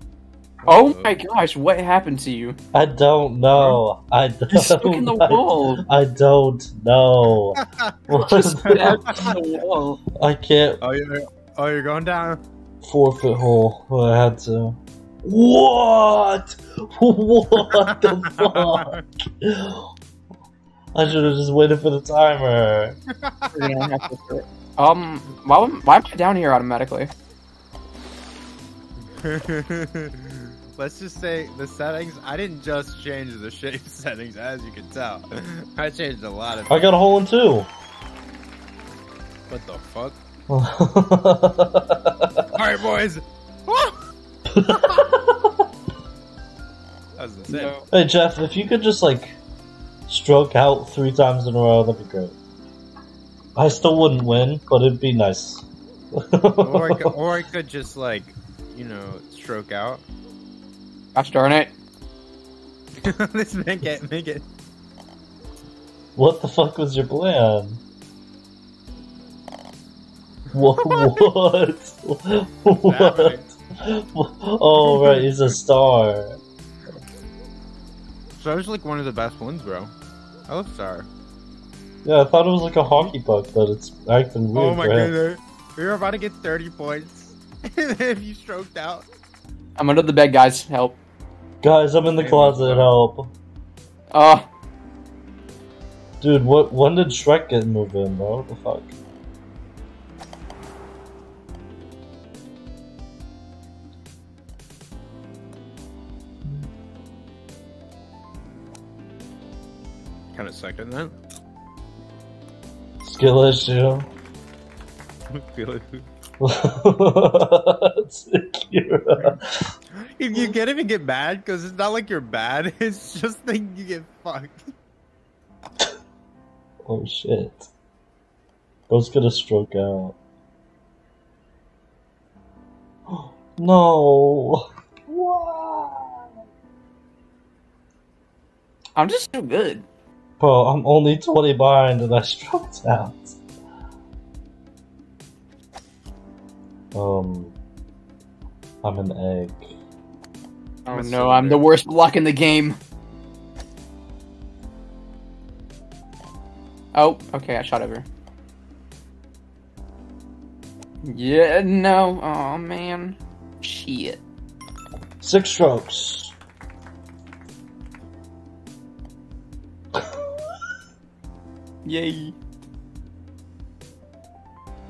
Oh my gosh, what happened to you? I don't know. I don't. You're stuck in the wall. I don't know. What is Just stabbed that? in the wall. I can't Oh, you're oh you're going down. Four foot hole. Well, I had to. What? What the fuck? I should have just waited for the timer. We're gonna have to start- Um, why, am- why am I down here automatically? Let's just say the settings. I didn't just change the shape settings, as you can tell. I changed a lot of. I got a hole in two. What the fuck? All right, boys. that was insane. No. Jeff, if you could just like stroke out three times in a row, that'd be great. I still wouldn't win, but it'd be nice. or, I could, or I could just like, you know, stroke out. Gosh darn it. Let's make it, make it. what the fuck was your plan? What? What? what? Oh right, he's a star. So I was like one of the best ones, bro. I love Star. Yeah, I thought it was like a hockey puck, but it's acting weird. Oh my for him. goodness. We were about to get 30 points. if you stroked out. I'm under the bed, guys. Help. Guys, I'm in the closet. Help, Uh, dude. What? When did Shrek get moved in, bro? What the fuck? Kind of sucked at that. Skill issue. Feel it. You, you can't even get mad because it's not like you're bad. It's just that you get fucked. oh shit. Bro's gonna stroke out. no. Why? I'm just so good. Bro, I'm only 20 behind and I stroked out. Um, I'm an egg. Oh That's no, so I'm the worst block in the game. Oh, okay, I shot over. Yeah, no. Oh man. Shit. Six strokes. Yay.